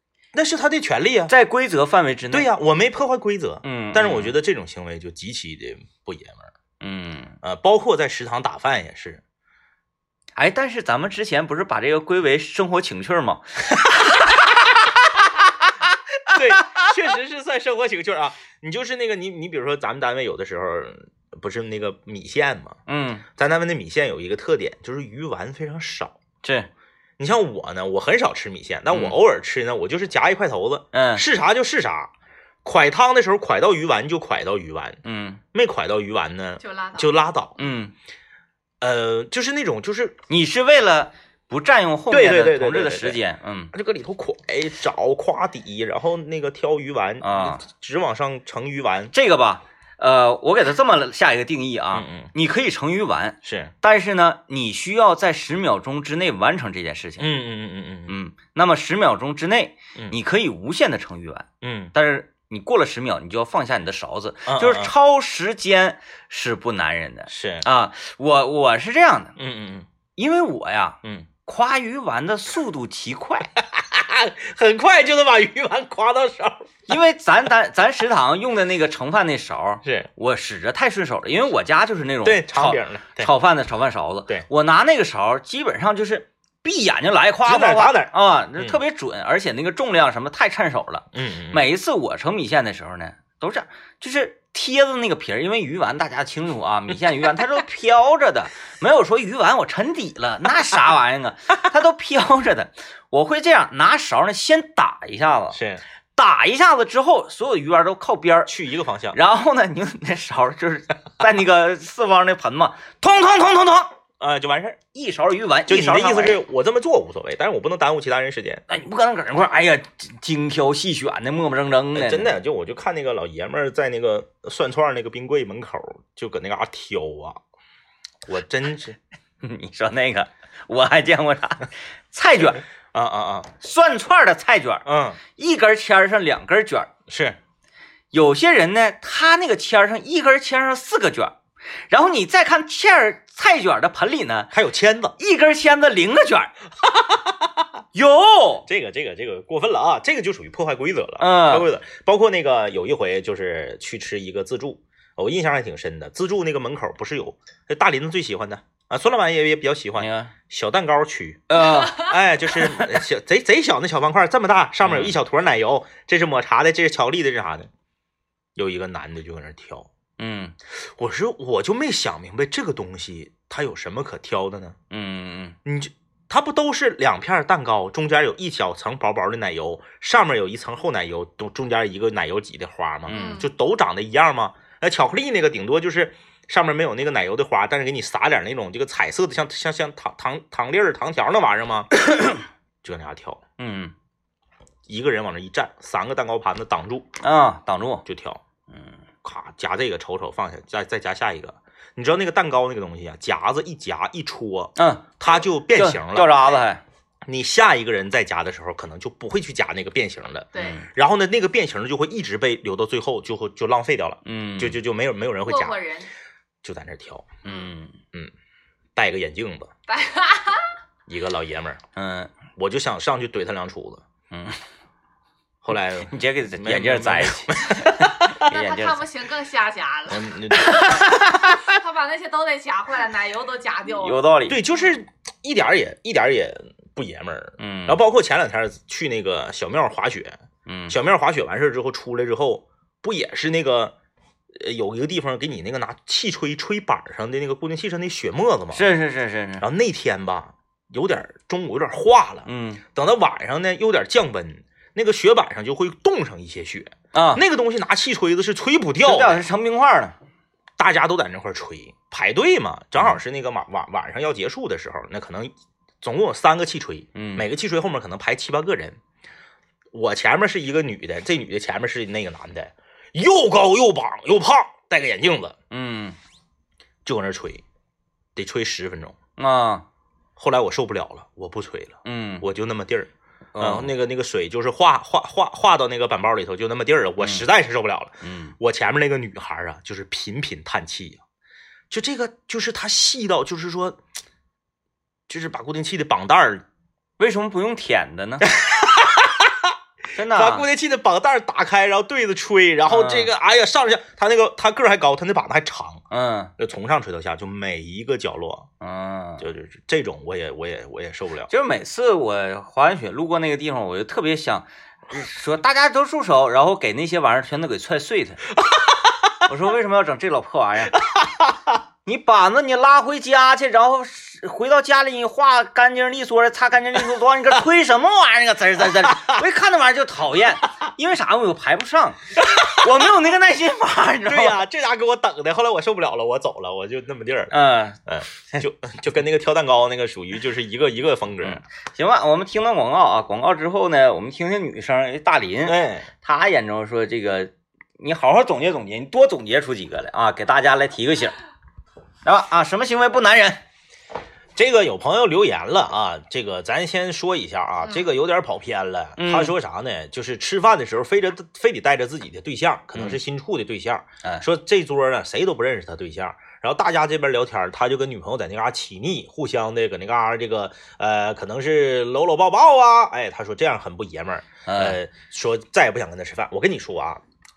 那是他的权利啊，在规则范围之内，对呀、我没破坏规则，嗯，但是我觉得，得这种行为就极其的不爷们儿，嗯，呃，包括在食堂打饭也是，哎，但是咱们之前不是把这个归为生活情趣儿吗？ 对，确实是算生活情趣儿啊。你就是那个你你比如说咱们单位有的时候不是那个米线嘛，嗯，咱单位的米线有一个特点就是鱼丸非常少。是，你像我呢，我很少吃米线，但我嗯偶尔吃呢，我就是夹一块头子，嗯是啥就是啥。蒯汤的时候蒯到鱼丸就蒯到鱼丸，嗯没蒯到鱼丸呢就拉倒。就拉倒。嗯，呃，就是那种就是你是为了不占用后对面对的对对同志对的对时对间，嗯这个里头蒯找夸底，然后那个挑鱼丸啊，直往上盛鱼丸。这个吧，呃，我给他这么下一个定义啊，嗯嗯你可以成鱼丸，是，但是呢，你需要在十秒钟之内完成这件事情。嗯嗯嗯嗯嗯嗯，那么十秒钟之内，嗯你可以无限的盛鱼丸，嗯，但是你过了十秒，你就要放下你的勺子，嗯就是嗯嗯超时间是不男人的是，啊。我我是这样的，嗯嗯因为我呀，嗯夸鱼丸的速度奇快，嗯，很快就能把鱼丸夸到手。因为咱咱咱食堂用的那个盛饭那勺，是我使着太顺手了，因为我家就是那种对炒长柄的，对，炒饭的炒饭勺子，对我拿那个勺基本上就是。闭眼睛来，夸指夸哪儿夸打哪儿啊，那嗯特别准，而且那个重量什么太趁手了。嗯嗯，每一次我盛米线的时候呢，都这样，就是贴着那个皮儿，因为鱼丸大家清楚啊，米线鱼丸它都飘着的，没有说鱼丸我沉底了，那啥玩意儿啊，它都飘着的。我会这样拿勺呢，先打一下子，是打一下子之后，所有鱼丸都靠边儿，去一个方向。然后呢，你用那勺就是在那个四方的盆嘛，通通通通通，啊，就完事儿。一勺鱼丸，就一你勺的意上思来是我这么做无所谓，但是我不能耽误其他人时间。哎，你不可能搁那块儿，哎呀，精挑细选的，磨磨蹭蹭的，哎真的，就我就看那个老爷们儿在那个涮串儿那个冰柜门口，就搁那嘎达挑啊，我真是 你说那个，我还见过啥？菜卷儿， 啊啊啊，涮串儿的菜卷儿，嗯，一根签儿上两根卷儿。是，有些人呢，他那个签儿上一根签儿上四个卷儿，然后你再看馅儿菜卷儿的盆里呢，还有签子。一根签子零个卷儿。 有，这个这个这个过分了啊！这个就属于破坏规则了，嗯破坏规则。包括那个有一回就是去吃一个自助，我印象还挺深的。自助那个门口不是有这大林子最喜欢的啊，孙老板也也比较喜那欢个，小蛋糕区，呃，哎，就是小贼贼小那小方块这么大，上面有一小坨奶油，这是抹茶的，这是巧克力的，这是啥的。有一个男的就搁那挑，嗯我说我就没想明白这个东西它有什么可挑的呢？嗯你这它不都是两片蛋糕，中间有一小层薄薄的奶油，上面有一层厚奶油，中中间一个奶油挤的花吗？嗯就都长得一样吗？呃，巧克力那个顶多就是上面没有那个奶油的花，但是给你撒点那种这个彩色的，像像像糖糖糖粒儿、糖条那玩意 儿吗？就搁那家挑，嗯嗯一个人往那一站，三个蛋糕盘子挡住啊，挡住，就挑，嗯咔夹这个瞅瞅放下，再再夹下一个，你知道那个蛋糕那个东西啊，夹子一夹一戳，嗯，它就变形掉了。渣子还，你下一个人再夹的时候，可能就不会去夹那个变形的。对，嗯然后呢，那个变形的就会一直被留到最后，就会就浪费掉了，嗯，就就就没有没有人会过过夹，人，就在那儿挑，嗯戴个眼镜子，白一个老爷们儿，嗯我就想上去怼他两杵子。嗯，后 来你直接给没眼镜摘下 去，给那他眼镜看不行更瞎夹了， 嗯，他把那些都得夹坏了，奶油都夹掉有了。道理，对，就是一点儿也一点儿也不爷们儿。嗯，然后包括前两天去那个小庙滑雪，嗯小庙滑雪完事儿之后出来之后，不也是那个呃有一个地方给你那个拿气吹吹板儿上的那个固定器上的雪沫子嘛？是是是是是，然后那天吧，有点儿中午有点儿化了，嗯等到晚上呢有点儿降温，那个雪板上就会冻上一些雪。啊，那个东西拿气吹子是吹不这掉俩的，是成冰块了，大家都在那块儿吹排队嘛，正好是那个晚晚晚上要结束的时候，那可能总共有三个气吹，嗯，每个汽车后面可能排七八个人，我前面是一个女的，这女的前面是那个男的，又高又膀又胖，戴个眼镜子，嗯就搁那吹，得吹十分钟。啊后来我受不了了，我不吹了，嗯，我就那么地儿，嗯然后那个那个水就是化化化化到那个板包里头，就那么地儿了，我实在是受不了了。嗯我前面那个女孩啊，就是频频叹气呀、就这个就是她细到就是说，就是把固定器的绑带儿为什么不用舔的呢？真的把啊固定器的绑带儿打开，然后对着吹，然后这个、哎呀上下，他那个他个儿还高，他那膀子还长，嗯就从上吹到下，就每一个角落，嗯，就就就这种我也我也我也受不了。就是每次我滑完雪路过那个地方，我就特别想说大家都住手，然后给那些玩意儿全都给踹碎它。我说为什么要整这老破玩意儿？ 你板子你拉回家去，然后是回到家里你画干净利索的，擦干净利索的，往你 搁推什么玩意儿？那个滋儿滋儿滋儿，我一看那玩意儿就讨厌，因为啥？我排不上，我没有那个耐心玩，你知道对吗？呀、这家给我等的，后来我受不了了，我走了，我就那么地儿，嗯，就就跟那个挑蛋糕那个属于就是一个一个风格。嗯行吧，我们听到广告啊，广告之后呢，我们听听女生大林，哎，他眼中说这个，你好好总结总结，你多总结出几个来啊，给大家来提个醒儿。来吧啊，什么行为不男人？这个有朋友留言了啊，这个咱先说一下啊，嗯这个有点跑偏了。嗯他说啥呢？就是吃饭的时候非得非得带着自己的对象，可能是新处的对象，嗯哎说这桌呢谁都不认识他对象。然后大家这边聊天，他就跟女朋友在那嘎起腻，互相的搁那嘎这个呃，可能是搂搂抱抱啊，哎，他说这样很不爷们儿，嗯呃，说再也不想跟他吃饭。我跟你说啊，